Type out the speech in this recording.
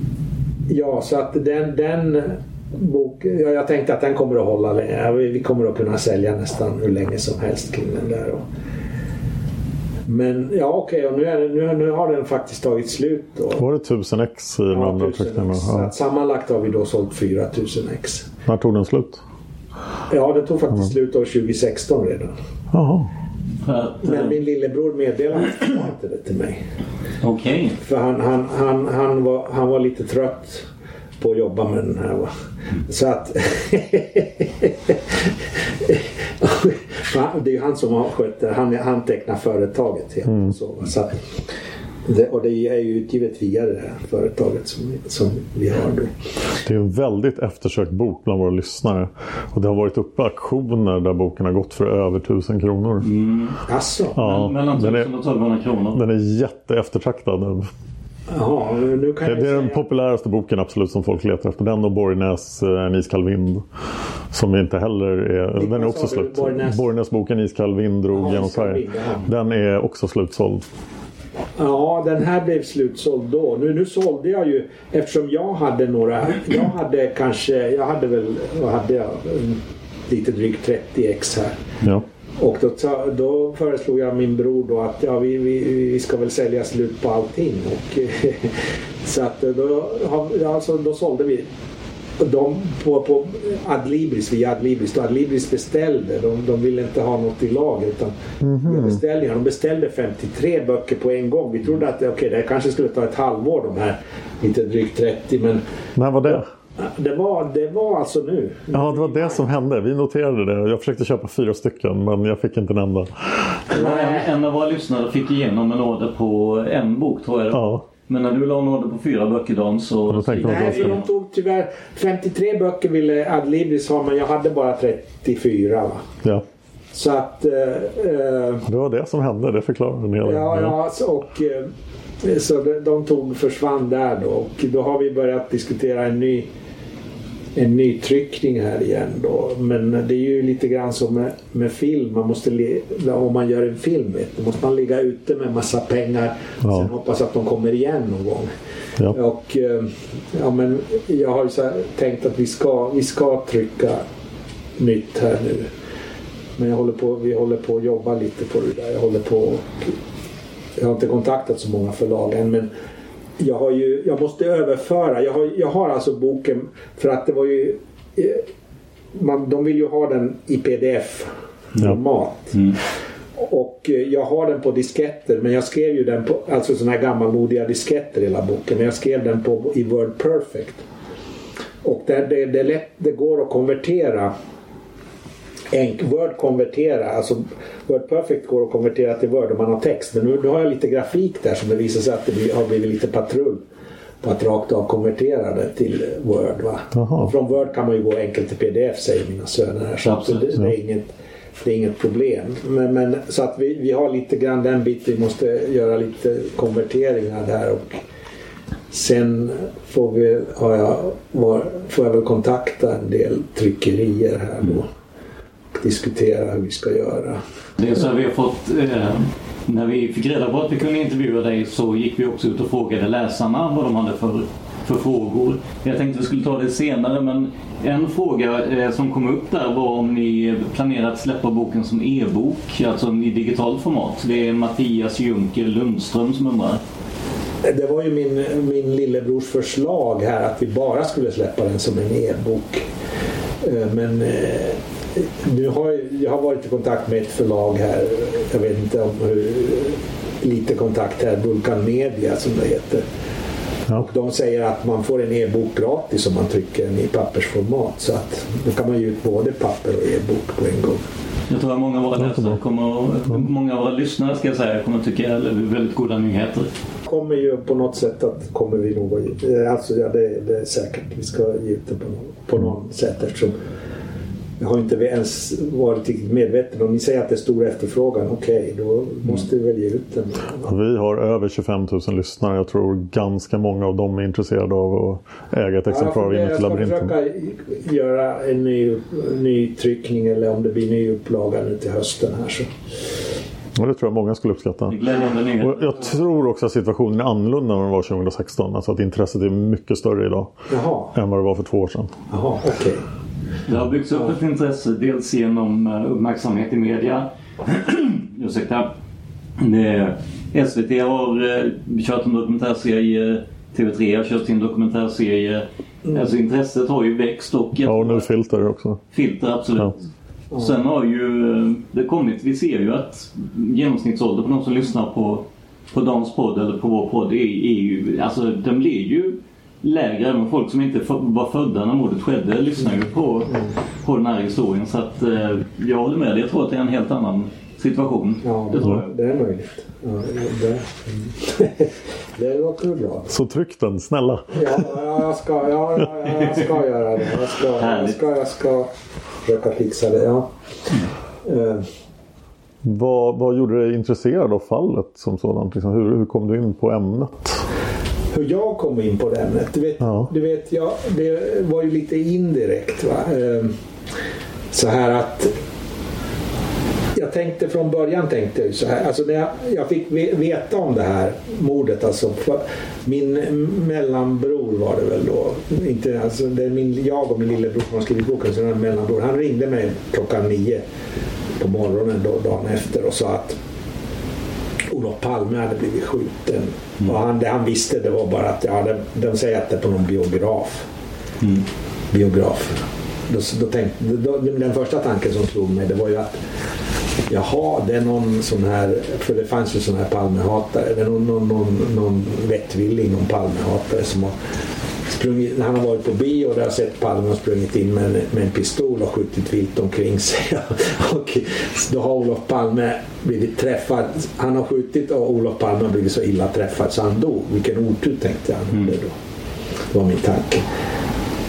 ja, så att den, den bok, ja, jag tänkte att den kommer att hålla länge. Vi kommer att kunna sälja nästan hur länge som helst kring den där. Och, Men ja okej, och nu, är det, nu, nu har den faktiskt tagit slut då. Var det 1000 ex i den Ja, andra 1000 tryckningen? Ja. sammanlagt har vi då sålt 4000 ex. När tog den slut? Ja, det tog faktiskt slut år 2016 redan. Jaha. Men min lillebror meddelade inte det till mig. Okej. För han, han, han, han, var, han var lite trött på att jobba med den här. Va? Så att... det är ju han som har skött det. Han, han tecknar företaget. Helt och så, så att, det, och det är ju utgivet via det här företaget som, som vi har då. Det är en väldigt eftersökt bok bland våra lyssnare. Och det har varit uppe auktioner där boken har gått för över 1000 kronor. Alltså, Ja, Mellan den 1000 är, och 1200 kronor. den är jätteeftertraktad. Jaha, nu kan Det, det är den populäraste boken absolut som folk letar efter. Den och Borgnäs eh, En iskall vind. Som inte heller är... Vilken Den är också slut. Borgnäs? Borgnäs boken Iskall vind drog genom Sverige. Den är också slutsåld. Ja, den här blev slutsåld då. Nu, nu sålde jag ju eftersom jag hade några. Jag hade kanske, jag hade väl, vad hade jag? Mm, Lite drygt 30 ex här. Ja. Och då, då föreslog jag min bror då att ja, vi, vi, vi ska väl sälja slut på allting. Och, så att då, har- alltså, då sålde vi de på, på Adlibris, via Adlibris. Då Adlibris beställde. De, de ville inte ha något i lager utan via beställningar. De beställde 53 böcker på en gång. Vi trodde att okay, det kanske skulle ta ett halvår de här lite drygt 30 men När var det? Det var, det var alltså nu. Ja, det var det som hände. Vi noterade det. Jag försökte köpa fyra stycken men jag fick inte en enda. En, av våra lyssnare fick igenom en order på en bok tror jag. Ja. Men när du la en order på fyra böcker Dan så... då tänkte Nej, de tog tyvärr 53 böcker ville Adlibris ha men jag hade bara 34 va. Ja. Så att... eh, eh, Det var det som hände. Det förklarar en hel del. Ja, ja så- och eh, så de, de tog försvann där då och då har vi börjat diskutera en ny en ny tryckning här igen då. Men det är ju lite grann som med, med film. Man måste om man gör en film vet, du, måste man ligga ute med massa pengar och Ja. sen hoppas att de kommer igen någon gång. Ja. Och eh, ja, men jag har ju tänkt att vi ska, vi ska trycka nytt här nu. Men jag håller på, vi håller på att jobba lite på det där. Jag håller på Jag har inte kontaktat så många förlag än men jag, har ju, jag måste överföra. Jag har, jag har alltså boken för att det var ju eh, man, de vill ju ha den i pdf-format. Och eh, jag har den på disketter men jag skrev ju den på alltså sådana här gammalmodiga disketter hela boken. Men jag skrev den på, i Word Perfect. Och det, det, det, lätt, det går att konvertera Enk, Word konvertera, alltså Word Perfect går att konvertera till Word om man har text. Men nu, nu har jag lite grafik där som det visar sig att det har blivit lite patrull på att rakt av konvertera det till Word. Va? Från Word kan man ju gå enkelt till PDF säger mina söner här. Så att det, är inget, det är inget problem. Men, men, så att vi, vi har lite grann den biten. Vi måste göra lite konverteringar där. Och sen får, vi, har jag, var, får jag väl kontakta en del tryckerier här då. Diskutera hur vi ska göra. Det är så vi har fått... Eh, när vi fick reda på att vi kunde intervjua dig så gick vi också ut och frågade läsarna vad de hade för, för frågor. Jag tänkte vi skulle ta det senare men en fråga eh, som kom upp där var om ni planerar att släppa boken som e-bok, alltså i digitalt format. Det är Mattias Junker Lundström som undrar. Det var ju min, min lillebrors förslag här att vi bara skulle släppa den som en e-bok. Eh, Men eh, nu har jag, jag har varit i kontakt med ett förlag här. Jag vet inte om hur lite kontakt här. Vulkan Media som det heter. Och de säger att man får en e-bok gratis om man trycker den i pappersformat. Så att då kan man ge ut både papper och e-bok på en gång. Jag tror att många av våra läsare kommer, många av våra lyssnare ska jag säga, kommer tycka det är väldigt goda nyheter. kommer ju på något sätt att kommer vi nog att ge, alltså ja, det, det är säkert. Vi ska ge ut det på, på något sätt eftersom jag har inte ens varit riktigt medveten om. Ni säger att det är stor efterfrågan. Okej, då måste vi väl ge ut den. Vi har över 25 000 lyssnare. Jag tror ganska många av dem är intresserade av att äga ett exemplar av Ja, jag Inuti ska labyrinten. försöka göra en ny, ny tryckning eller om det blir ny upplaga nu till hösten här så. Och det tror jag många skulle uppskatta. Och jag tror också att situationen är annorlunda än vad den var 2016. Alltså att intresset är mycket större idag Jaha, än vad det var för två år sedan. jaha, okej. Det har byggts upp ett intresse dels genom eh, uppmärksamhet i media. Ursäkta. SVT har eh, kört en dokumentärserie. TV3 har kört sin dokumentärserie. Mm. Alltså intresset har ju växt och... Ja, och nu filter också. Filter, absolut. Ja. Sen har ju eh, det kommit, vi ser ju att genomsnittsålder på de som lyssnar på, på Dans podd eller på vår podd är, är ju, alltså den blir ju lägre. Även folk som inte var födda när mordet skedde lyssnar ju på, på den här historien. Så att eh, jag håller med dig. Jag tror att det är en helt annan situation. Ja, det, tror jag. det är möjligt. Ja, det, det låter bra. Så tryck den, snälla. Ja, ja, jag, ska, ja, jag ska göra det. Jag ska, jag ska, jag ska försöka fixa det. Ja. Mm. Vad, vad gjorde dig intresserad av fallet som sådant? Liksom, hur, hur kom du in på ämnet? Hur jag kom in på det ämnet. Du vet, ja. du vet jag, det var ju lite indirekt. Va? Ehm, så här att jag tänkte från början tänkte jag så här. Alltså när jag, jag fick veta om det här mordet. Alltså, min mellanbror var det väl då. Inte, alltså, det är min, jag och min lillebror som har skrivit boken. Så mellanbror, han ringde mig klockan nio på morgonen då, dagen efter och sa att Olof Palme hade blivit skjuten. Mm. Och han, det han visste det var bara att ja, de, de säger att det är på någon biograf. Mm. Biograf. Då, då tänkte, då, den första tanken som slog mig det var ju att Jaha, det är någon sån här, för det fanns ju sån här Palmehatare. Det är någon, någon, någon, någon vettvilling, någon Palmehatare som har sprungit, han har varit på bio och där har sett Palme och sprungit in med en, med en pistol och skjutit vilt omkring sig. och då har Olof Palme blivit träffad. Han har skjutit och Olof Palme har blivit så illa träffad så han dog. Vilken otur tänkte han. Mm. Det då. Det var min tanke.